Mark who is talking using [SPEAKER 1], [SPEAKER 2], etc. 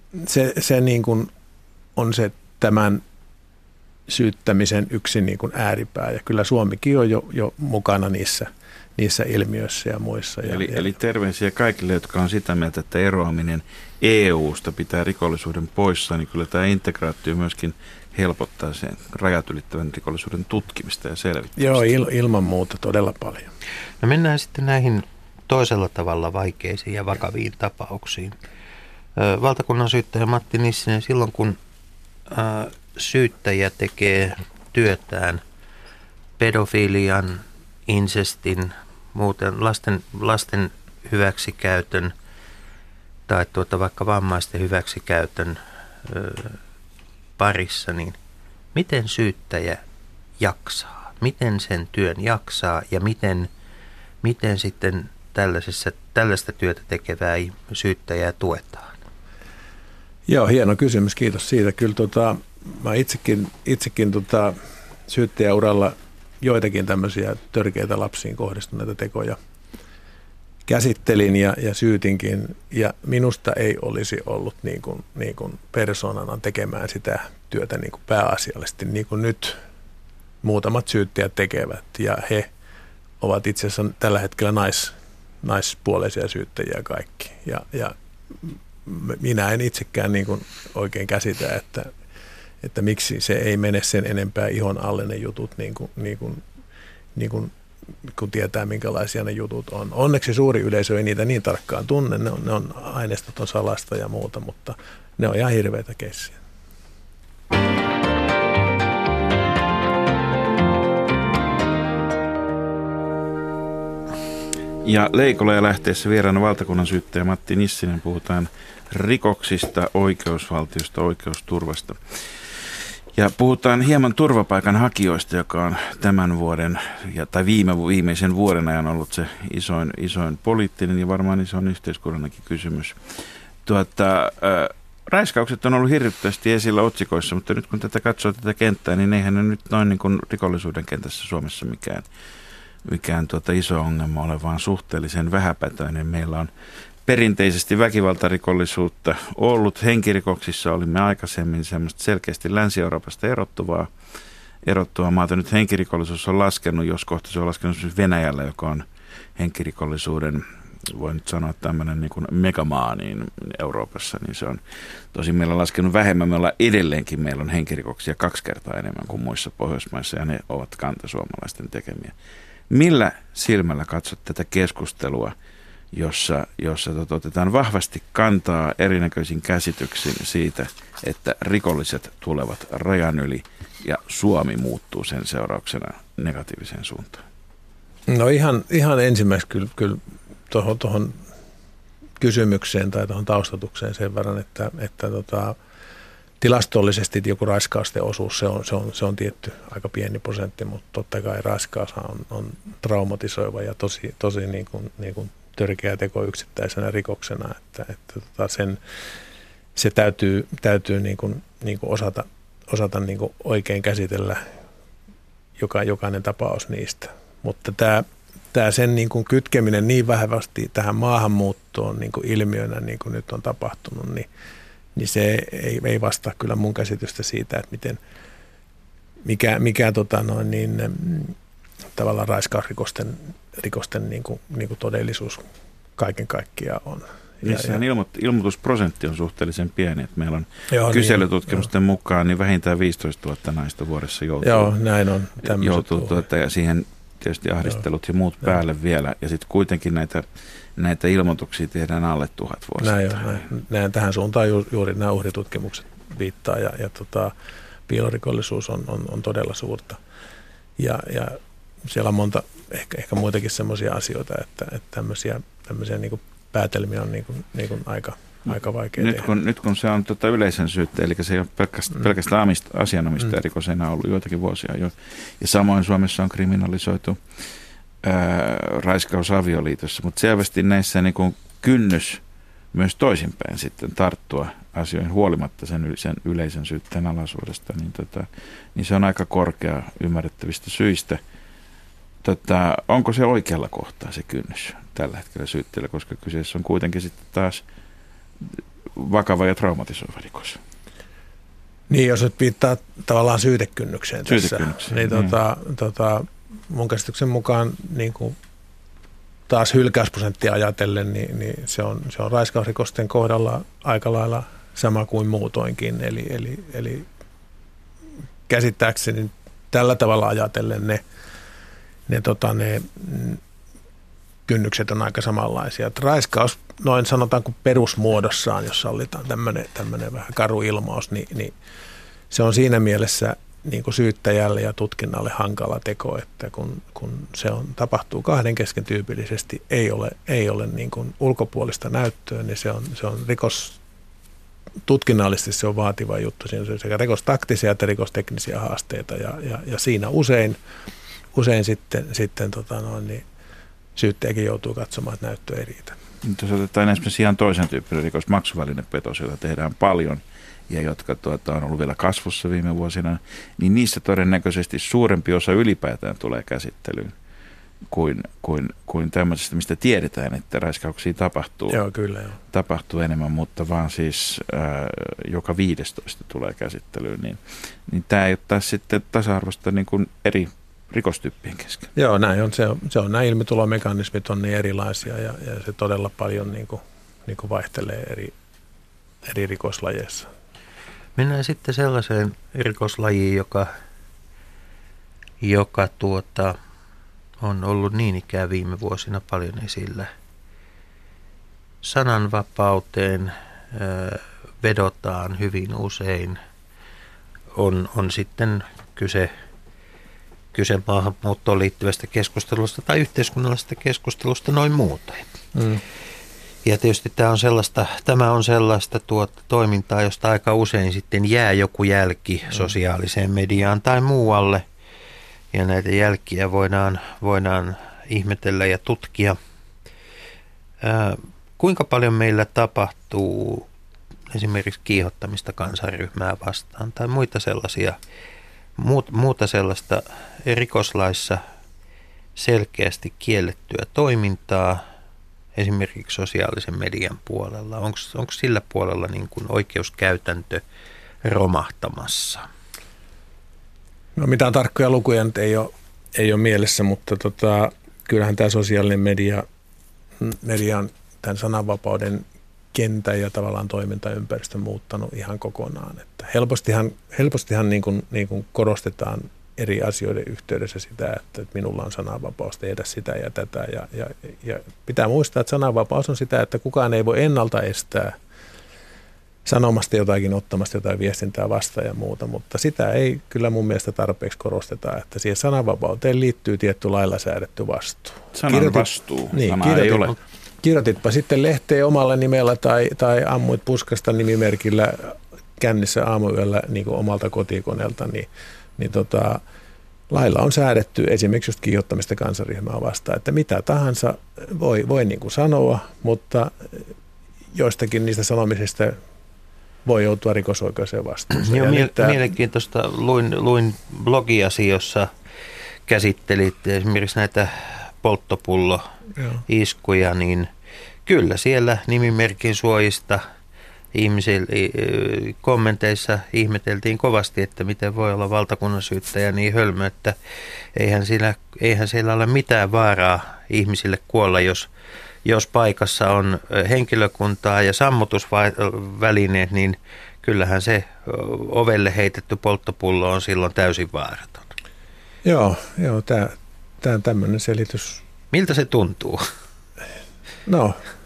[SPEAKER 1] se, se niin kuin on se tämän syyttämisen yksi niin kuin ääripää ja kyllä Suomikin on jo, jo mukana niissä, niissä ilmiöissä ja muissa. Ja,
[SPEAKER 2] Eli,
[SPEAKER 1] ja,
[SPEAKER 2] eli terveisiä kaikille, jotka on sitä mieltä, että eroaminen EU-sta pitää rikollisuuden poissa, niin kyllä tämä integraatio myöskin helpottaa sen rajat ylittävän rikollisuuden tutkimista ja selvittämistä.
[SPEAKER 1] Joo, il, ilman muuta todella paljon.
[SPEAKER 3] No mennään sitten näihin toisella tavalla vaikeisiin ja vakaviin tapauksiin. Valtakunnan syyttäjä Matti Nissinen, silloin kun syyttäjä tekee työtään pedofilian, insestin, muuten lasten, lasten hyväksikäytön tai tuota vaikka vammaisten hyväksikäytön parissa, niin miten syyttäjä jaksaa? Miten sen työn jaksaa ja miten, miten sitten tällaisessa, tällaista työtä tekevää syyttäjää tuetaan?
[SPEAKER 1] Joo, hieno kysymys. Kiitos siitä. Kyllä tota, mä itsekin, itsekin tota, syyttäjäuralla joitakin tämmöisiä törkeitä lapsiin kohdistuneita tekoja käsittelin ja, ja syytinkin. Ja minusta ei olisi ollut niin kuin, niin kuin persoonana tekemään sitä työtä niin kuin pääasiallisesti, niin kuin nyt muutamat syyttäjät tekevät. Ja he ovat itse asiassa tällä hetkellä nais, naispuoleisia syyttäjiä kaikki. Ja, ja minä en itsekään niin kuin oikein käsitä, että, että miksi se ei mene sen enempää ihon alle ne jutut, niin kuin, niin kuin, niin kuin, kun tietää minkälaisia ne jutut on. Onneksi suuri yleisö ei niitä niin tarkkaan tunne, ne on, ne on aineistot on salasta ja muuta, mutta ne on ihan hirveitä keissiä.
[SPEAKER 2] Ja Leikola ja lähteessä vieraana valtakunnan syyttäjä Matti Nissinen puhutaan rikoksista, oikeusvaltiosta, oikeusturvasta. Ja puhutaan hieman turvapaikanhakijoista, joka on tämän vuoden ja, tai viime, viimeisen vuoden ajan ollut se isoin, isoin poliittinen ja varmaan isoin yhteiskunnankin kysymys. Tuota, äh, raiskaukset on ollut hirvittävästi esillä otsikoissa, mutta nyt kun tätä katsoo tätä kenttää, niin eihän ne nyt noin niin kuin rikollisuuden kentässä Suomessa mikään, mikään tuota iso ongelma ole, vaan suhteellisen vähäpätöinen. Meillä on perinteisesti väkivaltarikollisuutta ollut. Henkirikoksissa olimme aikaisemmin semmoista selkeästi Länsi-Euroopasta erottuvaa, erottuvaa maata. Nyt henkirikollisuus on laskenut, jos kohta se on laskenut Venäjällä, joka on henkirikollisuuden, voi nyt sanoa tämmöinen niin kuin megamaa niin Euroopassa, niin se on tosi meillä laskenut vähemmän. Me ollaan edelleenkin, meillä on henkirikoksia kaksi kertaa enemmän kuin muissa Pohjoismaissa ja ne ovat kantasuomalaisten tekemiä. Millä silmällä katsot tätä keskustelua – jossa, jossa tota, otetaan vahvasti kantaa erinäköisiin käsityksiin siitä, että rikolliset tulevat rajan yli ja Suomi muuttuu sen seurauksena negatiiviseen suuntaan?
[SPEAKER 1] No ihan, ihan ensimmäiseksi kyllä, kyllä tuohon, tuohon kysymykseen tai tuohon taustatukseen sen verran, että, että tota, tilastollisesti joku raiskausten osuus, se on, se, on, se on tietty aika pieni prosentti, mutta totta kai raiskaus on, on traumatisoiva ja tosi, tosi niin kuin, niin kuin törkeä teko yksittäisenä rikoksena, että, että tota sen, se täytyy, täytyy niin kuin, niin kuin osata, osata niin kuin oikein käsitellä joka, jokainen tapaus niistä. Mutta tämä, tämä sen niin kuin kytkeminen niin vahvasti tähän maahanmuuttoon niin kuin ilmiönä, niin kuin nyt on tapahtunut, niin, niin se ei, ei vastaa kyllä mun käsitystä siitä, että miten, mikä, mikä tota noin, niin, tavallaan raiskausrikosten rikosten niin kuin, niin kuin todellisuus kaiken kaikkiaan on.
[SPEAKER 2] Niissähän ilmo- ilmoitusprosentti on suhteellisen pieni. Että meillä on
[SPEAKER 1] Joo,
[SPEAKER 2] kyselytutkimusten niin, mukaan niin vähintään 15 000 naista vuodessa joutuu,
[SPEAKER 1] Joo, näin on.
[SPEAKER 2] joutuu tuota, ja siihen tietysti ahdistelut joo. ja muut joo. päälle vielä. Ja sitten kuitenkin näitä, näitä ilmoituksia tehdään alle tuhat vuosittain.
[SPEAKER 1] Näin, näin. näin. Tähän suuntaan ju, juuri nämä uhritutkimukset viittaa ja, ja tota, piilorikollisuus on, on, on todella suurta. Ja, ja siellä on monta, ehkä, ehkä muitakin sellaisia asioita, että, että tämmöisiä, tämmöisiä niin päätelmiä on niin kuin, niin kuin aika, aika vaikea
[SPEAKER 2] nyt
[SPEAKER 1] tehdä.
[SPEAKER 2] kun, nyt kun se on tota yleisen syytteen, eli se ei ole pelkästään, mm. pelkästään asianomistajarikos mm. enää ollut joitakin vuosia jo. Ja samoin Suomessa on kriminalisoitu ää, raiskaus avioliitossa, mutta selvästi näissä niin kuin kynnys myös toisinpäin sitten tarttua asioihin huolimatta sen, sen yleisen syytteen alaisuudesta, niin, tota, niin se on aika korkea ymmärrettävistä syistä. Tota, onko se oikealla kohtaa se kynnys tällä hetkellä syytteellä, koska kyseessä on kuitenkin sitten taas vakava ja traumatisoiva rikos.
[SPEAKER 1] Niin, jos nyt viittaa tavallaan syytekynnykseen tässä,
[SPEAKER 2] Syytekynnykseen,
[SPEAKER 1] niin,
[SPEAKER 2] niin.
[SPEAKER 1] tota, tota, mun käsityksen mukaan niin kuin taas hylkäysprosenttia ajatellen, niin, niin se, on, se on raiskausrikosten kohdalla aika lailla sama kuin muutoinkin. Eli, eli, eli käsittääkseni tällä tavalla ajatellen ne, ne, tota, ne kynnykset on aika samanlaisia. Et raiskaus noin sanotaan kuin perusmuodossaan, jos sallitaan tämmöinen, vähän karu ilmaus, niin, niin se on siinä mielessä niin kuin syyttäjälle ja tutkinnalle hankala teko, että kun, kun se on, tapahtuu kahden kesken tyypillisesti, ei ole, ei ole niin kuin ulkopuolista näyttöä, niin se on, se on rikos, tutkinnallisesti se on vaativa juttu. Siinä on sekä rikostaktisia että rikosteknisiä haasteita ja, ja, ja siinä usein, usein sitten, sitten tota noin, niin syyttäjäkin joutuu katsomaan, että näyttö ei riitä.
[SPEAKER 2] Nyt jos otetaan esimerkiksi ihan toisen tyyppinen rikos, maksuvälinepetos, jota tehdään paljon ja jotka tuota, on ollut vielä kasvussa viime vuosina, niin niissä todennäköisesti suurempi osa ylipäätään tulee käsittelyyn kuin, kuin, kuin tämmöisestä, mistä tiedetään, että raiskauksia tapahtuu.
[SPEAKER 1] Joo, kyllä joo.
[SPEAKER 2] Tapahtuu enemmän, mutta vaan siis ää, joka 15 tulee käsittelyyn, niin, niin tämä ei ole taas sitten tasa-arvosta niin kuin eri rikostyyppien kesken.
[SPEAKER 1] Joo, näin on. Se on, se on nämä ilmitulomekanismit on niin erilaisia ja, ja se todella paljon niin kuin, niin kuin vaihtelee eri, eri rikoslajeissa.
[SPEAKER 3] Mennään sitten sellaiseen rikoslajiin, joka, joka tuota, on ollut niin ikään viime vuosina paljon esillä. Sananvapauteen ö, vedotaan hyvin usein. On, on sitten kyse kyse maahanmuuttoon liittyvästä keskustelusta tai yhteiskunnallisesta keskustelusta noin muuten. Mm. Ja tietysti tämä on sellaista, tämä on sellaista tuota, toimintaa, josta aika usein sitten jää joku jälki mm. sosiaaliseen mediaan tai muualle. Ja näitä jälkiä voidaan, voidaan ihmetellä ja tutkia. Ää, kuinka paljon meillä tapahtuu esimerkiksi kiihottamista kansanryhmää vastaan tai muita sellaisia muut, muuta sellaista rikoslaissa selkeästi kiellettyä toimintaa esimerkiksi sosiaalisen median puolella? Onko sillä puolella niin kuin oikeuskäytäntö romahtamassa?
[SPEAKER 1] No mitään tarkkoja lukuja nyt ei ole, ei ole mielessä, mutta tota, kyllähän tämä sosiaalinen media, media on tämän sananvapauden kentän ja tavallaan toimintaympäristön muuttanut ihan kokonaan. Että helpostihan helpostihan niin kuin, niin kuin korostetaan eri asioiden yhteydessä sitä, että minulla on sananvapaus tehdä sitä ja tätä. Ja, ja, ja pitää muistaa, että sananvapaus on sitä, että kukaan ei voi ennalta estää sanomasta jotakin, ottamasta jotain viestintää vastaan ja muuta, mutta sitä ei kyllä mun mielestä tarpeeksi korosteta, että siihen sananvapauteen liittyy tietty lailla säädetty vastuu.
[SPEAKER 2] Sanan kirjoitit, vastuu, niin, sana kirjoitit, ei ole.
[SPEAKER 1] Kirjoititpa sitten lehteen omalla nimellä tai, tai ammuit puskasta nimimerkillä kännissä aamuyöllä niin kuin omalta kotikoneelta, niin, niin tota, lailla on säädetty esimerkiksi just kiihottamista kansaryhmää vastaan, että mitä tahansa voi, voi niin kuin sanoa, mutta joistakin niistä sanomisista voi joutua rikosoikeuseen vastuuseen.
[SPEAKER 3] Joo, mie- tämä... mielenkiintoista. Luin, luin blogiasi, jossa käsittelit esimerkiksi näitä polttopullo-iskuja, niin kyllä siellä nimimerkin suojista – ihmisillä kommenteissa ihmeteltiin kovasti, että miten voi olla valtakunnan syyttäjä niin hölmö, että eihän, siinä, eihän siellä ole mitään vaaraa ihmisille kuolla, jos, jos paikassa on henkilökuntaa ja sammutusvälineet, niin kyllähän se ovelle heitetty polttopullo on silloin täysin vaaraton.
[SPEAKER 1] Joo, joo tämä on tämmöinen selitys.
[SPEAKER 3] Miltä se tuntuu?
[SPEAKER 1] No,